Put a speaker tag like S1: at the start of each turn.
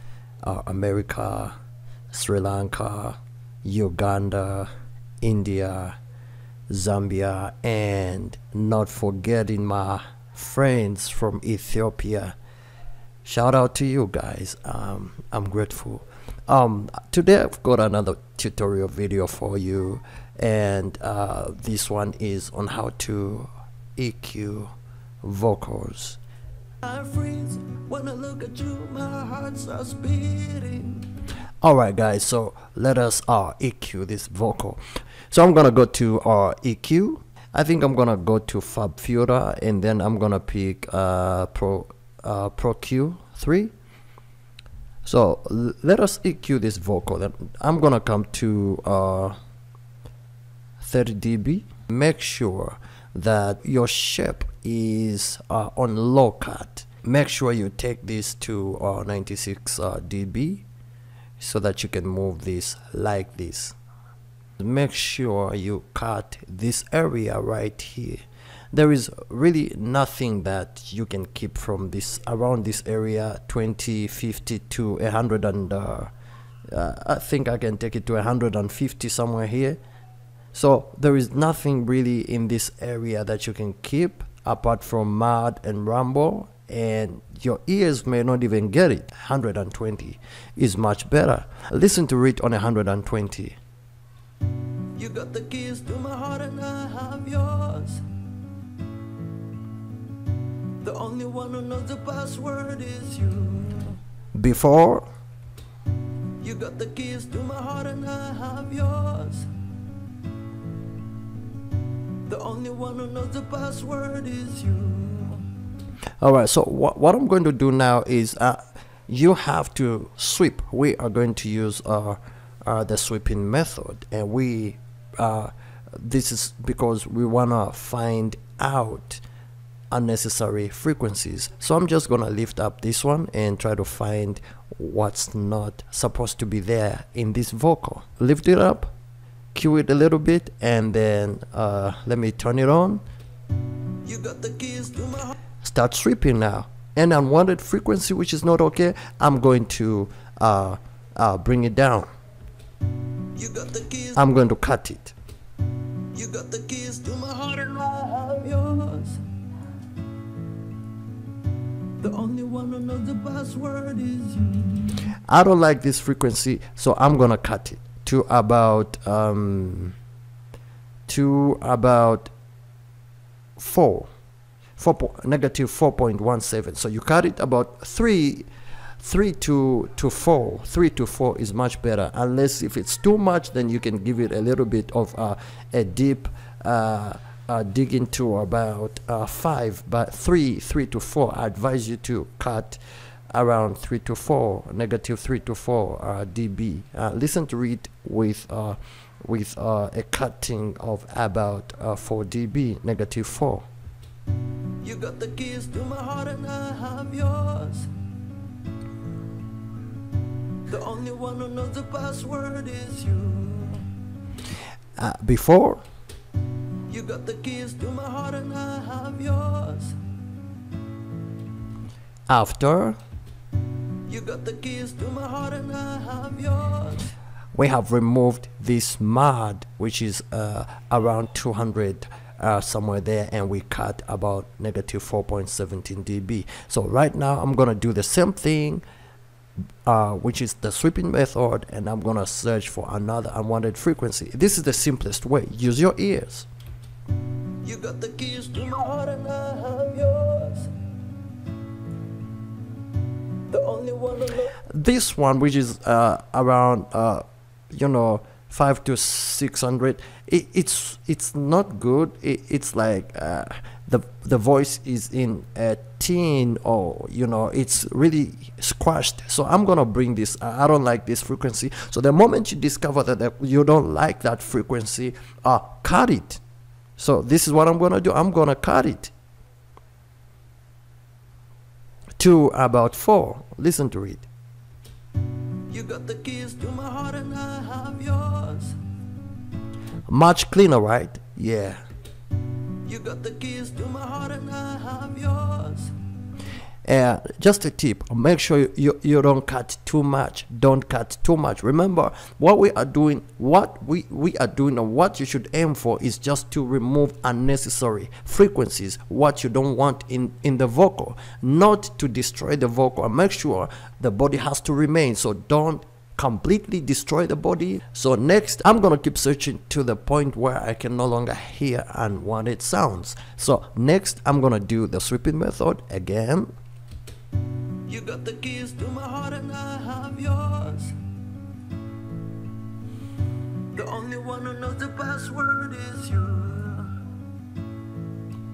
S1: uh, America, Sri Lanka, Uganda, India, Zambia, and not forgetting my friends from Ethiopia. Shout out to you guys. Um, I'm grateful. Um, today I've got another tutorial video for you, and uh, this one is on how to EQ vocals.
S2: I freeze when I look at you, my heart starts beating.
S1: Alright guys, so let us uh, EQ this vocal. So I'm gonna go to uh, EQ. I think I'm gonna go to FabFilter and then I'm gonna pick uh, Pro uh, Pro Q3. So let us EQ this vocal. Then I'm gonna come to uh, 30 dB. Make sure that your shape is uh, on low cut. Make sure you take this to uh, 96 uh, dB so that you can move this like this. Make sure you cut this area right here. There is really nothing that you can keep from this around this area 20, 50 to 100 and uh, uh, I think I can take it to 150 somewhere here. So there is nothing really in this area that you can keep apart from mud and rumble and your ears may not even get it 120 is much better listen to it on 120
S2: You got the keys to my heart and I have yours. The only one who knows the password is you.
S1: before
S2: You got the keys to my heart and I have yours. The only one who knows the password is you.
S1: all right so what, what i'm going to do now is uh, you have to sweep. We are going to use uh, uh, the sweeping method and we uh, this is because we want to find out unnecessary frequencies. So i'm just gonna lift up this one and try to find what's not supposed to be there in this vocal. Lift it up cue it a little bit and then uh, let me turn it on
S2: You got the keys to my
S1: start sweeping now an unwanted frequency which is not okay i'm going to uh, uh, bring it down
S2: You got the keys.
S1: i'm going to cut it
S2: You got the keys to my heart and I yours. The only one who knows the password is you.
S1: i don't like this frequency so i'm going to cut it to about um, to about 4 4 po- negative 4.17 so you cut it about 3 3 to to 4 3 to 4 is much better. Unless if it's too much then you can give it a little bit of uh, a deep uh, uh, dig into about uh, 5 but 3 3 to 4 i advise you to cut around 3 to 4 negative 3 to 4 uh, db uh, listen to it with uh, with uh, a cutting of about uh, 4 db negative 4
S2: You got the keys to my heart and I have yours. The only one who knows the password is you.
S1: uh, before
S2: You got the keys to my heart and I have yours.
S1: after
S2: You got the keys to my heart and I have yours.
S1: we have removed this mud which is uh, around 200 uh, somewhere there and we cut about negative 4.17 dB. So right now I'm gonna do the same thing uh, which is the sweeping method and I'm gonna search for another unwanted frequency. This is the simplest way. Use your ears.
S2: You
S1: this one which is uh, around uh, you know five to six hundred it, it's it's not good. It, it's like uh, the the voice is in a teen or you know it's really squashed. So i'm gonna bring this. I don't like this frequency. So the moment you discover that, that you don't like that frequency uh cut it. So this is what i'm gonna do. I'm gonna cut it to about four listen to it
S2: You got the keys to my heart and I have yours.
S1: much cleaner right yeah
S2: You got the keys to my heart and I have yours.
S1: And just a tip make sure you, you, don't cut too much. Don't cut too much. Remember what we are doing what we we are doing and what you should aim for is just to remove unnecessary frequencies what you don't want in in the vocal. Not to destroy the vocal. And make sure the body has to remain. So don't completely destroy the body. So next i'm gonna keep searching to the point where i can no longer hear unwanted sounds. So next i'm gonna do the sweeping method again
S2: You got the keys to my heart and I have yours. The only one who knows the password is you.